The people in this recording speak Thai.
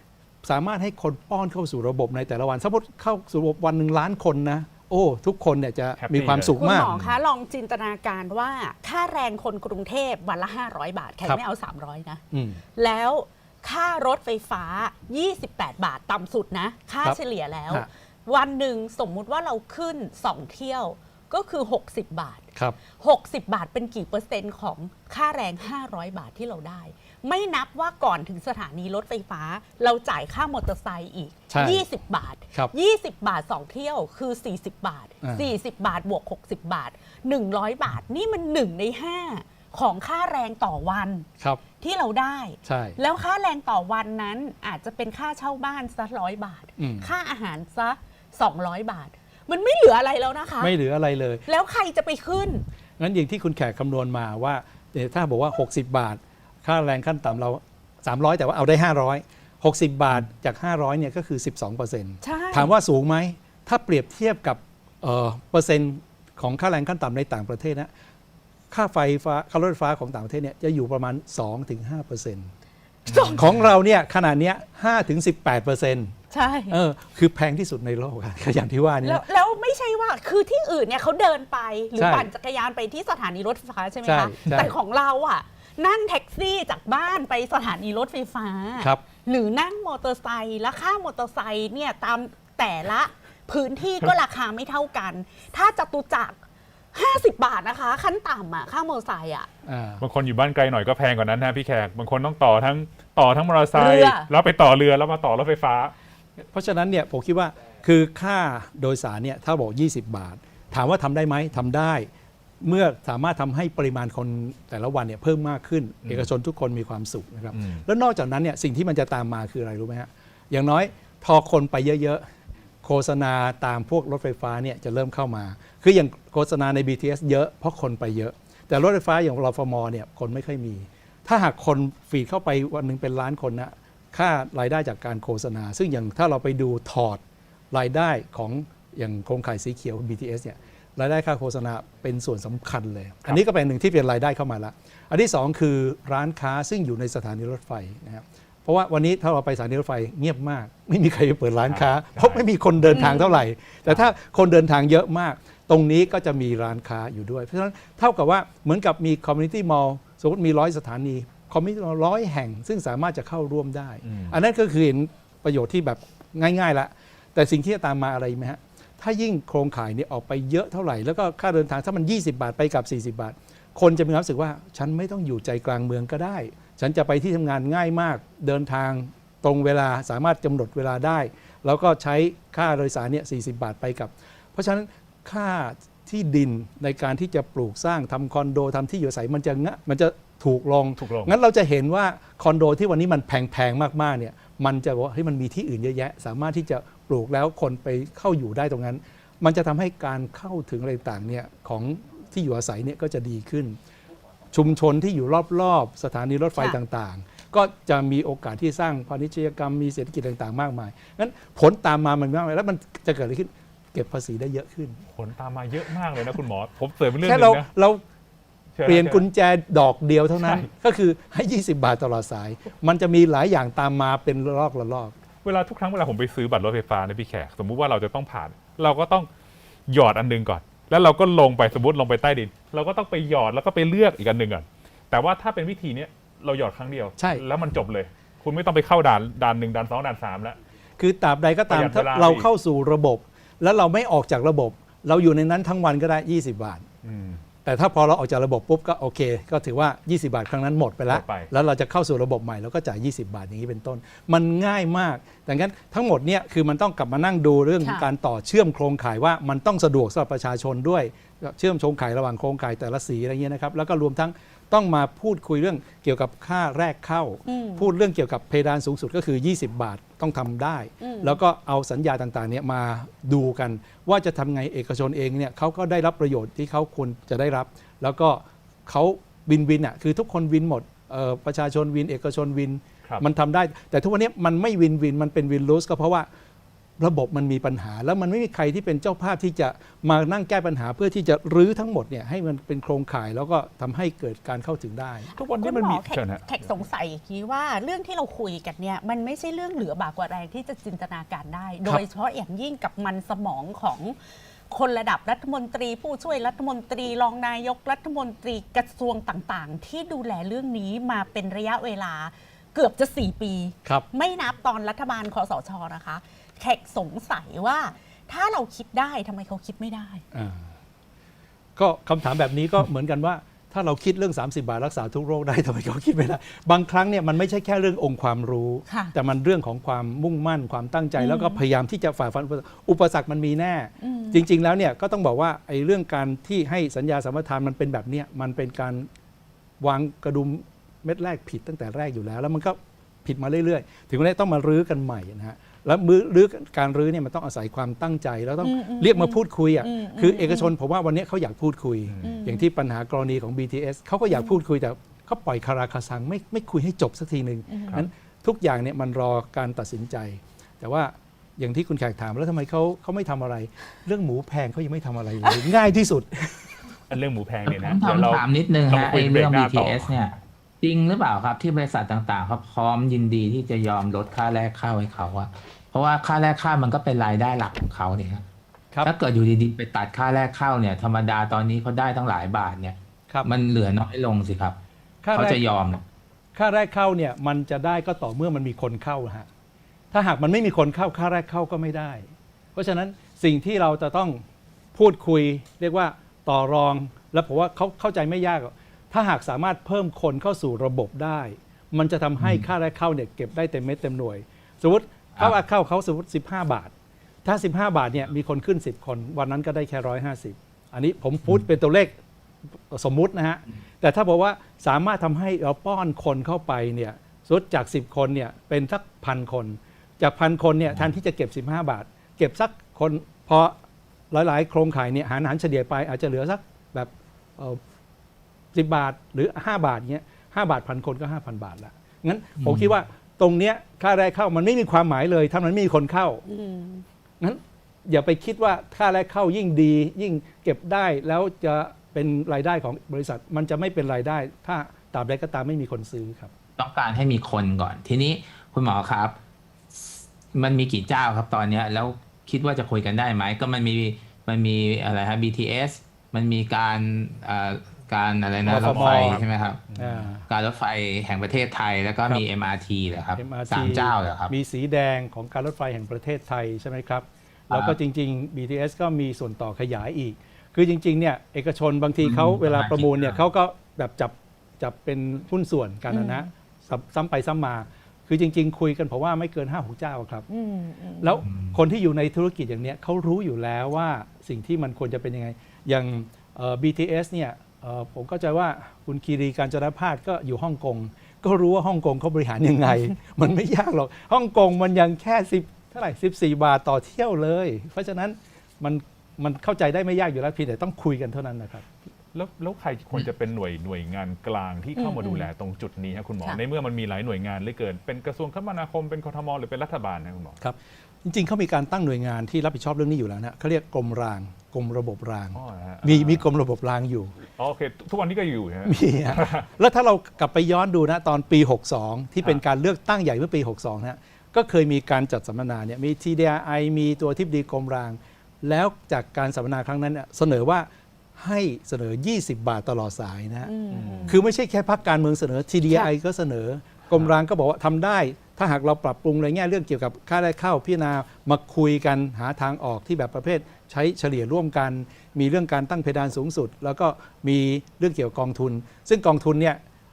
สามารถให้คนป้อนเข้าสู่ระบบในแต่ละวัน สมมติเข้าสู่ระบบวันหนึ่งล้านคนนะ โอ้ ทุกคนเนี่ยจะ Happy มีความสุขคุณมากหมอคะ ลองจินตนาการว่า ค่าแรงคนกรุงเทพวันละ 500 บาทแขกครับไม่เอา 300 นะอืมแล้ว ค่ารถไฟฟ้า 28 บาทต่ำสุดนะ ค่าครับเฉลี่ยแล้ว ฮะ วันหนึ่งสมมุติว่าเราขึ้น 2 เที่ยวก็คือ 60 บาท ครับ 60 บาทเป็นกี่เปอร์เซ็นต์ของค่าแรง 500 บาทที่เราได้ ไม่นับว่าก่อนถึงสถานีรถไฟฟ้า เราจ่ายค่ามอเตอร์ไซค์อีก ใช่20 บาท ครับ20 บาท 2 เที่ยวคือ 40 บาท อ่า 40 บาทบวก 60 บาท 100 บาทนี่มัน 1 ใน 5 ของค่าแรงต่อวันครับ ที่เราได้ ใช่ แล้วค่าแรงต่อวันนั้นอาจจะเป็นค่าเช่าบ้านสักร้อยบาท อืม ค่าอาหารซะ200 บาท มันไม่เหลืออะไรแล้วนะคะ ไม่เหลืออะไรเลย แล้วใครจะไปขึ้น งั้นอย่างที่คุณแขกคำนวณมาว่าเนี่ยถ้าบอกว่า 60 บาท ค่าแรงขั้นต่ำเรา 300 แต่ว่าเอาได้ 500 60 บาทจาก 500เนี่ยก็คือ 12%ใช่ ถามว่าสูงไหม ถ้าเปรียบเทียบกับเอ่อเปอร์เซ็นต์ของค่าแรงขั้นต่ำในต่างประเทศนะ ค่าไฟฟ้าค่ารถไฟฟ้าของต่างประเทศเนี่ยจะอยู่ประมาณ 2-5%ของเราเนี่ยขนาดเนี้ย5-18%ใช่เออคือแพงที่สุดในโลกอะอย่างที่ว่าเนี่แล้ยวแล้วไม่ใช่ว่าคือที่อื่นเนี่ยเขาเดินไปหรือใช่ปั่นจักรยานไปที่สถานีรถไฟฟ้าใช่ไหมใช่คะใช่แต่ของเราอะนั่งแท็กซี่จากบ้านไปสถานีรถไฟฟ้าครับหรือนั่งมอเตอร์ไซค์แล้วค่ามอเตอร์ไซค์เนี่ยตามแต่ละพื้นที่ก็ราคาไม่เท่ากัน ถ้าจตุจักร 50 บาทนะคะ ขั้นต่ำอะค่ามอเตอร์ไซค์อะ อ่า บางคนอยู่บ้านไกลหน่อยก็แพงกว่านั้นนะพี่แขก บางคนต้องต่อทั้งต่อทั้งมอเตอร์ไซเรืค์อแล้วไปต่อเรือแล้วมาต่อรถไฟฟ้า เพราะฉะนั้นเนี่ยผมคิดว่าคือค่าโดยสารเนี่ยถ้าบอก 20 บาท ถามว่าทำได้ไหมทำได้ เมื่อสามารถทำให้ปริมาณคนแต่ละวันเนี่ยเพิ่มมากขึ้น เอกชนทุกคนมีความสุขนะครับ อืม แล้วนอกจากนั้นเนี่ยสิ่งที่มันจะตามมาคืออะไรรู้ไหมฮะอย่างน้อยพอคนไปเยอะๆ โฆษณาตามพวกรถไฟฟ้าเนี่ยจะเริ่มเข้ามา คืออย่างโฆษณาใน BTS เยอะเพราะคนไปเยอะ แต่รถไฟฟ้าอย่างรฟมเนี่ยคนไม่ค่อยมี ถ้าหากคนฟีดเข้าไปวันหนึ่งเป็นล้านคนนะค่ารายได้จากการโฆษณา ซึ่งอย่างถ้าเราไปดูถอดรายได้ของอย่างโครงข่ายสีเขียว BTS เนี่ยรายได้ค่าโฆษณาเป็นส่วนสำคัญเลย อันนี้ก็เป็นหนึ่งที่เป็นรายได้เข้ามาละ อันที่สองคือร้านค้าซึ่งอยู่ในสถานีรถไฟนะครับเพราะว่าวันนี้ถ้าเราไปสถานีรถไฟเงียบมาก ไม่มีใครไปเปิดร้านค้าใช่เพราะไม่มีคนเดินทางเท่าไหร่ แต่ถ้าคนเดินทางเยอะมาก ตรงนี้ก็จะมีร้านค้าอยู่ด้วย เพราะฉะนั้นเท่ากับว่าเหมือนกับมีคอมมูนิตี้มอลล์สมมติมีร้อยสถานีคอมมูนิตี้มอลล์ร้อยแห่งซึ่งสามารถจะเข้าร่วมได้อืมอันนั้นก็คือเห็นประโยชน์ที่แบบง่ายๆละ แต่สิ่งที่จะตามมาอะไรไหมฮะ ถ้ายิ่งโครงข่ายเนี่ยออกไปเยอะเท่าไหร่ แล้วก็ค่าเดินทางถ้ามัน 20 บาทไปกับ 40 บาท คนจะมีความรู้สึกว่า ฉันไม่ต้องอยู่ใจกลางเมืองก็ได้ ฉันจะไปที่ทำงานง่ายมาก เดินทางตรงเวลาสามารถกำหนดเวลาได้ แล้วก็ใช้ค่าโดยสารเนี่ย40 บาทไปกับ เพราะฉะนั้น ค่าที่ดินในการที่จะปลูกสร้างทำคอนโดทำที่อยู่อาศัยมันจะงะมันจะถูกลง ถูกลง งั้นเราจะเห็นว่าคอนโดที่วันนี้มันแพงๆมากๆเนี่ยมันจะบอกว่าเฮ้ยมันมีที่อื่นเยอะแยะ สามารถที่จะปลูกแล้วคนไปเข้าอยู่ได้ตรงนั้น มันจะทำให้การเข้าถึงอะไรต่างๆเนี่ยของที่อยู่อาศัยเนี่ยก็จะดีขึ้น ชุมชนที่อยู่รอบๆ สถานีรถไฟค่ะ ต่างๆ ก็จะมีโอกาสที่สร้างพาณิชยกรรมมีเศรษฐกิจต่างๆ มากมายงั้นผลตามมามันมากมายแล้วมันจะเกิดอะไรขึ้น เก็บภาษีได้เยอะขึ้น ผลตามมาเยอะมากเลยนะคุณหมอ ผมเสริมเรื่องหแค่นึเรางนะเราชิญะเปลี่ยนชิญกุญแจดอกเดียวเท่านั้นใช่ก็คือให้ 20 บาทตลอดสาย มันจะมีหลายอย่างตามมาเป็นระลอกระลอก เวลาทุกครั้งเวลาผมไปซื้อบัตรรถไฟฟ้าในยพี่แขก สมมุติว่าเราจะต้องผ่าน เราก็ต้องหยอดอันหนึงก่อน แล้วเราก็ลงไปสมมติลงไปใต้ดิน เราก็ต้องไปหยอดแล้วก็ไปเลือกอีกอันหนึ่งก่อนแต่ว่าถ้าเป็นวิธีเนี้ยเราหยอดครั้งเดียวใช่ แล้วมันจบเลย คุณไม่ต้องไปเข้าด่านด่านหนึ่งด่านสองด่านสามแล้ว คือตราบใดก็ตามประหยัดถ้าเวลาเราไปอีกเข้าสู่ระบบ แล้วเราไม่ออกจากระบบ เราอยู่ในนั้นทั้งวันก็ได้ 20 บาท อืม แต่ถ้าพอเราออกจากระบบปุ๊บก็โอเค ก็ถือว่า 20 บาทครั้งนั้นหมดไปแล้ว หมดไป แล้วเราจะเข้าสู่ระบบใหม่เราก็จ่าย 20 บาทอย่างนี้เป็นต้น มันง่ายมากแต่งั้นทั้งหมดเนี่ยคือมันต้องกลับมานั่งดูเรื่องค่ะ การต่อเชื่อมโครงข่ายว่ามันต้องสะดวกสำหรับประชาชนด้วย เชื่อมโครงข่ายระหว่างโครงข่ายแต่ละสีอะไรเงี้ยนะครับ แล้วก็รวมทั้ง ต้องมาพูดคุยเรื่องเกี่ยวกับค่าแรกเข้าอืมพูดเรื่องเกี่ยวกับเพดานสูงสุดก็คือ 20 บาทต้องทำได้อืมแล้วก็เอาสัญญาต่างๆเนี่ยมาดูกัน ว่าจะทำไงเอกชนเองเนี่ยเขาก็ได้รับประโยชน์ที่เขาควรจะได้รับ แล้วก็เขาวินวินอะคือทุกคนวินหมดเอ่อประชาชนวินเอกชนวินครับมันทำได้ แต่ทุกวันนี้มันไม่วินวินมันเป็นวินลูสก็เพราะว่า ระบบมันมีปัญหา แล้วมันไม่มีใครที่เป็นเจ้าภาพที่จะมานั่งแก้ปัญหาเพื่อที่จะรื้อทั้งหมดเนี่ยให้มันเป็นโครงข่ายแล้วก็ทำให้เกิดการเข้าถึงได้ ทุกวันคุนี้ณมันหมมีอแขกเชิญฮะแขกสงสัยอย่างนี้ว่าเรื่องที่เราคุยกันเนี่ยมันไม่ใช่เรื่องเหลือบากกว่าแรงที่จะจินตนาการได้ โดยเฉพาะอย่างยิ่งกับมันสมองของคนระดับรัฐมนตรี ผู้ช่วยรัฐมนตรีรองนายกรัฐมนตรีกระทรวงต่างๆ ที่ดูแลเรื่องนี้มาเป็นระยะเวลาเกือบจะ 4 ปีครับไม่นับตอนรัฐบาลคอสชนะคะ แขกสงสัยว่า ถ้าเราคิดได้ทำไมเขาคิดไม่ได้ อ่าก็คำถามแบบนี้ก็ เหมือนกันว่า ถ้าเราคิดเรื่อง 30 บาทรักษาทุกโรคได้ทำไมเขาคิดไม่ได้ บางครั้งเนี่ยมันไม่ใช่แค่เรื่ององค์ความรู้ ค่ะแต่มันเรื่องของความมุ่งมั่นความตั้งใจอืมแล้วก็พยายามที่จะฝ่าฟัน อุปสรรคอุปสรรคมันมีแน่ อืม จริง ๆ แล้วเนี่ยก็ต้องบอกว่าไอ้เรื่องการที่ให้สัญญาสัมปทานมันเป็นแบบเนี้ยมันเป็นการวางกระดุมเม็ดแรกผิดตั้งแต่แรกอยู่แล้ว แล้วมันก็ผิดมาเรื่อยๆ ถึงวันนี้ต้องมารื้อกันใหม่นะฮะ แล้วมือรื้อการรื้อเนี่ยมันต้องอาศัยความตั้งใจ แล้วต้องอืมอืมเรียกมาพูดคุยอะอืมคือมเอกชนผมว่าวันนี้เขาอยากพูดคุยอืมอย่างที่ปัญหากรณีของ BTS เขาก็อยากพูดคุยแต่เขาปล่อยคาราคาซังไม่ไม่คุยให้จบสักทีหนึ่งอืมนั้นทุกอย่างเนี่ยมันรอการตัดสินใจ แต่ว่าอย่างที่คุณแขกถามแล้วทำไมเขาเขาไม่ทำอะไร เรื่องหมูแพงเขายังไม่ทำอะไรเลยง่ายที่สุดอันเรื่องหมูแพงเนี่ยผนะมเดี๋ยวเราคำถามนิดนึงเราฮะมาคุไอยเบรเรื่กองหน้าต่อ BTS เนี่ย จริงหรือเปล่าครับที่บริษัทต่างๆเขาพร้อมยินดีที่จะยอมลดค่าแรกเข้าให้เขาอะเพราะว่าค่าแรกเข้ามันก็เป็นรายได้หลักของเขาเนี่ยครับครับถ้าเกิดอยู่ดีๆไปตัดค่าแรกเข้าเนี่ย ธรรมดาตอนนี้เขาได้ตั้งหลายบาทเนี่ยครับมันเหลือน้อยลงสิครับค่าเขาแรกจะยอมเหรอค่าแรกเข้าเนี่ยมันจะได้ก็ต่อเมื่อมันมีคนเข้าฮะถ้าหากมันไม่มีคนเข้าค่าแรกเข้าก็ไม่ได้ เพราะฉะนั้นสิ่งที่เราจะต้องพูดคุยเรียกว่าต่อรอง แล้วผมว่าเขาเข้าใจไม่ยากหรอก ถ้าหากสามารถเพิ่มคนเข้าสู่ระบบได้ มันจะทำให้ค่าแรกเข้าเนี่ยเก็บได้เต็มเม็ดเต็มหน่วย สมมติค่าแรกเข้าเขาสมมติ 15 บาท ถ้า 15 บาทเนี่ยมีคนขึ้น 10 คน วันนั้นก็ได้แค่ร้อยห้าสิบอันนี้ผมพูดเป็นตัวเลขสมมุตินะฮะ แต่ถ้าบอกว่าสามารถทำให้เราป้อนคนเข้าไปเนี่ยสมมุดจาก 10 คนเนี่ยเป็นสักพันคน จากพันคนเนี่ยแทนที่จะเก็บ 15 บาท เก็บสักคนพอหลาย ๆ โครงข่ายเนี่ยหารหารเฉลี่ยไปอาจจะเหลือสักแบบ สิบาทหรือ 5 บาทเงี้ยห้าบาทพันคนก็ 5,000 บาทละงั้นผมคิดว่าตรงเนี้ยค่าแรกเข้ามันไม่มีความหมายเลย ถ้ามันไม่มีคนเข้าอืมงั้นอย่าไปคิดว่าค่าแรกเข้ายิ่งดี ยิ่งเก็บได้แล้วจะเป็นรายได้ของบริษัทมันจะไม่เป็นรายได้ ถ้าตราบใดก็ตามไม่มีคนซื้อครับ ต้องการให้มีคนก่อน ทีนี้คุณหมอครับ มันมีกี่เจ้าครับตอนเนี้ยแล้วคิดว่าจะคุยกันได้ไหมก็มันมีมันมีอะไรครับ BTS มันมีการเอ่อ การอะไรนะกฟรมถไฟใช่ไหมครับ อ่า การรถไฟแห่งประเทศไทยแล้วก็มีครับ MRT เหรอครับ MRT สามเจ้าเหรอครับ มีสีแดงของการรถไฟแห่งประเทศไทยใช่ไหมครับ แล้วก็จริง ๆ BTS ก็มีส่วนต่อขยายอีก คือจริง ๆ เนี่ยเอกชนบางทีเขาอืมเวลาประมูลเนี่ยครับเขาก็แบบจับจับเป็นหุ้นส่วนกันนะนะซ้ำซ้ำไปซ้ำมา คือจริง ๆ คุยกันเพราะว่าไม่เกิน5้าหกเจ้าครับ อืมอืม แล้วคนที่อยู่ในธุรกิจอย่างเนี้ยเขารู้อยู่แล้วว่าสิ่งที่มันควรจะเป็นยังไง อย่างเอ่อ BTS เนี่ย เอ่อผมก็จะว่าคุณคีรีการจนพาสก็อยู่ฮ่องกง ก็รู้ว่าฮ่องกงเขาบริหารยังไง มันไม่ยากหรอกฮ่องกงมันยังแค่10เท่าไหร่14 บาทต่อเที่ยวเลย เพราะฉะนั้นมันมันเข้าใจได้ไม่ยากอยู่แล้วเพียงแต่ต้องคุยกันเท่านั้นนะครับแล้วแล้วใครควรจะเป็นหน่วยหน่วยงานกลางที่เข้ามาอืมดูแลตรงจุดนี้ครับคุณหมอค่ะในเมื่อมันมีหลายหน่วยงานเหลือเกิน เป็นกระทรวงคมนาคมเป็นกทมหรือเป็นรัฐบาลนะคุณหมอครับจริงๆเขามีการตั้งหน่วยงานที่รับผิดชอบเรื่องนี้อยู่แล้วนะเขาเรียกกรมราง กรมระบบราง อ๋อนะฮะมีมีกรมระบบรางอยู่ อ๋อโอเค ทุกวันนี้ก็อยู่ใช่ไหม มีฮะ แล้วถ้าเรากลับไปย้อนดูนะตอนปี 62 ที่เป็นการเลือกตั้งใหญ่เมื่อปี 62นะก็เคยมีการจัดสัมมนาเนี่ยมี TDI มีตัวทิบดีกรมราง แล้วจากการสัมมนาครั้งนั้นเนี่ยเสนอว่าให้เสนอ 20 บาทตลอดสายนะฮะ อืม คือไม่ใช่แค่พักการเมืองเสนอ TDI ก็เสนอกรมรางก็บอกว่าทำได้ ถ้าหากเราปรับปรุงในแง่เรื่องเกี่ยวกับค่าได้เข้าพิจารณามาคุยกันหาทางออกที่แบบประเภทใช้เฉลี่ยร่วมกัน มีเรื่องการตั้งเพดานสูงสุด แล้วก็มีเรื่องเกี่ยวกับกองทุน ซึ่งกองทุนเนี่ย